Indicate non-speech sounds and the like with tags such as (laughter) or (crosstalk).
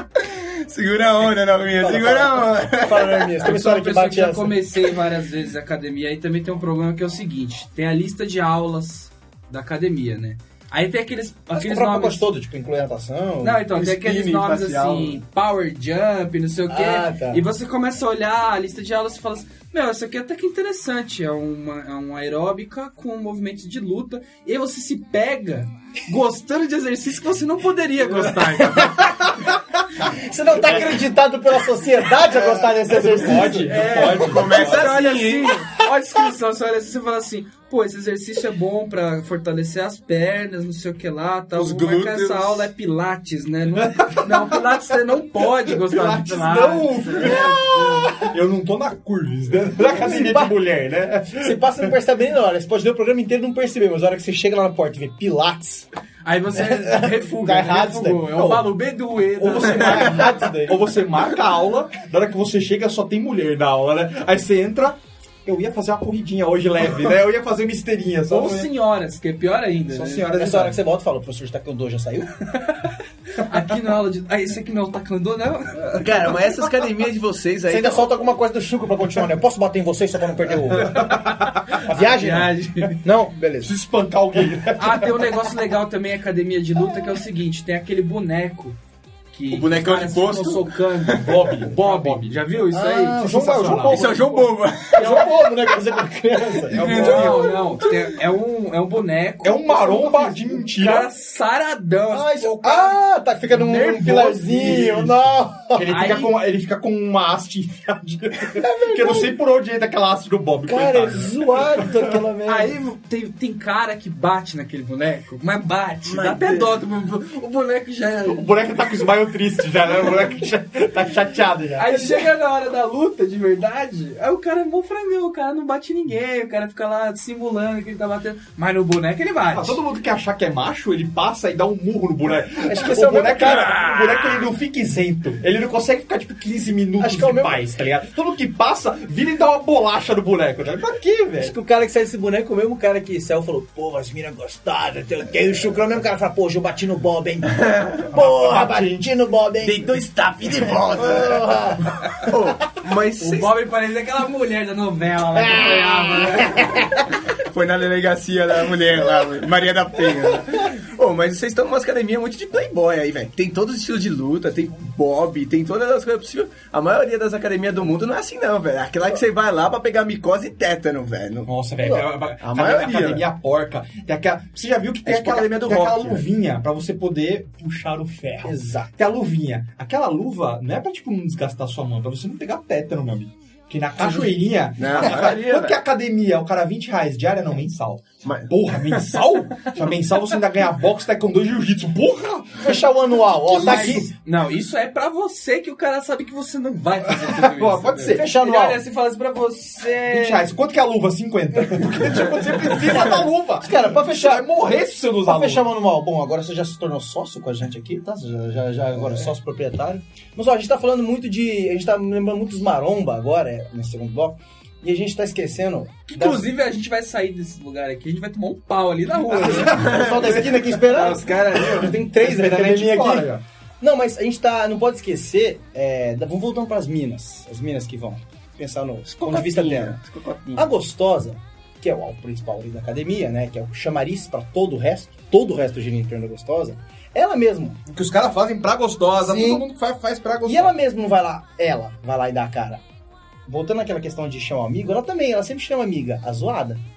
Segura a onda, novinha, segura a onda. É. Fala, Hermes, tem uma Eu sou uma história que pessoa que bate já essa. comecei várias vezes a academia. Aí também tem um problema que é o seguinte: tem a lista de aulas da academia, né? Aí tem aqueles, Mas aqueles comprar o nomes. pacote todo, tipo, inclui natação. Não, então, tem aqueles Spinning nomes facial. assim, Power Jump, não sei o quê. Ah, tá. E você começa a olhar a lista de aulas e fala assim, meu, isso aqui é até que interessante. É uma, é uma aeróbica com movimentos de luta. E aí você se pega gostando de exercício que você não poderia gostar. então. entendeu? Você não tá acreditado pela sociedade a gostar desse exercício? É. Pode, É. pode. Você olha assim, olha a descrição, você olha assim, você fala assim, pô, esse exercício é bom pra fortalecer as pernas, não sei o que lá, tal. Os Vou marcar glúteos. essa aula é pilates, né? Não, não, pilates você não pode gostar de pilates. É. Eu não tô na curvis, né? Na academia de mulher, né? Você passa e não percebe nem na hora. Você pode ler o programa inteiro e não perceber, mas a hora que você chega lá na porta e vê Pilates, Aí você refuga. (laughs) Tá né? errado isso daí. Refugou. Eu Não. falo beduê. Ou você, tá marca, errado isso daí. ou você marca a aula, na hora que você chega só tem mulher na aula, né? Aí você entra, eu ia fazer uma corridinha hoje leve, né? Eu ia fazer uma esteirinha, só Ou senhoras, que é pior ainda. Só né? senhora Nessa hora que você Então- volta e fala, o professor Taekwondo já saiu? Aqui na aula de. Ah, esse aqui não é o taekwondo, não? Cara, mas essas academias de vocês Você aí. tá- ainda solta alguma coisa do Chuco pra continuar, né? Eu posso bater em vocês só pra não perder o... A (laughs) viagem? Viagem. Não? Beleza. Preciso espancar alguém, né? Ah, tem um negócio legal também, academia de luta, que é o seguinte: tem aquele boneco. Que O bonecão os caras de posto? ficam (laughs) Socando. Bob. Bob. Já viu isso aí? Ah, o João- o João Paulo. Isso é o João Boba. É um bobo, né? Fazer com criança. É um- não, não. Tem- É um, é um boneco. É um maromba de mentira. cara saradão. Ah, assim, isso... ah tá ficando um Nervosinho. filarzinho. (laughs) Não. Ele Aí- fica, com, ele fica com uma haste enfiadinha. que eu não sei por onde entra aquela haste do Bob, Cara, é coitado. zoado aquela É. merda. Aí tem, tem cara que bate naquele boneco, mas bate. dá é. até dó. do- O boneco já é. O boneco tá com o smile triste já, né? O boneco já tá chateado já. Aí chega na hora da luta, de verdade, aí o cara é mó frameu, o cara não bate ninguém, o cara fica lá simulando que ele tá batendo. Mas no boneco ele bate. Ah, todo mundo que achar que é macho, ele passa e dá um murro no boneco. Tipo, Acho que esse é o mesmo boneco, cara. o boneco ele não fica isento. Ele não consegue ficar tipo 15 minutos Acho que é o em mesmo- paz, tá ligado? Todo mundo que passa, vira e dá uma bolacha no boneco. Né? Pra quê, Acho velho? que o cara que sai desse boneco é o mesmo cara que saiu e falou, pô, as minas gostaram, não sei o quê. E o Chucrão é o mesmo cara que fala, pô, hoje eu bati no Bob, (laughs) hein? Porra, bati no Bob, hein? dois tapas de volta. Porra. Mas O vocês- Bob parece aquela mulher da novela lá que É. apanhava, né? foi na delegacia da mulher lá, Maria da Penha. Ô, mas vocês estão numa academia muito de playboy aí, velho. Tem todos os estilos de luta, tem bob, tem todas as coisas possíveis. A maioria das academias do mundo não é assim, não, velho. Aquela que você vai lá pra pegar micose e tétano, velho. Nossa, velho, é Pô, a, a, a maioria. academia porca. Tem aquela, você já viu que tem, tipo a aquela, academia do tem rock, aquela velho. luvinha pra você poder puxar o ferro. Exato. Tem a luvinha. Aquela luva não é pra tipo, não desgastar sua mão, é pra você não pegar tétano, meu amigo. Porque na cachoeirinha. Não, Cara, maioria, Quanto que é velho. academia? O cara 20 reais diária? Não, mensal. Mas- Porra, mensal? Já mensal você ainda ganha boxe, taekwondo e jiu-jitsu. Porra! Fechar o anual, ó, tá Mas- aqui. Não, isso é pra você que o cara sabe que você não vai fazer tudo (laughs) isso. Ó, pode ser. Fechar o Ele anual. olha assim e fala assim pra 20 você. reais. Quanto que é a luva? 50. Porque tipo, você precisa da luva. Cara, pra Você vai fechar... morrer se você não usar Pra a luva. fechar o anual, bom, agora você já se tornou sócio com a gente aqui, tá? Você Já, já, já agora é sócio proprietário. Mas ó, a gente tá falando muito de. A gente tá lembrando muito dos maromba agora, é, nesse segundo bloco. E a gente tá esquecendo. Que, da- Inclusive, a gente vai sair desse lugar aqui, a gente vai tomar um pau ali na rua. né? (laughs) O pessoal da esquina aqui esperando. Os caras. Já tem três da Tá academia de fora, aqui. já. Não, mas a gente tá, não pode esquecer. É, da- vamos voltando pras minas. As minas que vão pensar no ponto de vista dela. A gostosa, que é o alvo principal ali da academia, né? Que é o chamariz pra todo o resto. Todo o resto gira em torno da gostosa. Ela mesma. O que os caras fazem pra gostosa. Sim. Todo mundo faz, faz pra gostosa. E ela mesma não vai lá. Ela vai lá e dá a cara. Voltando àquela questão de chamar amigo, ela também, ela sempre chama amiga, a zoada.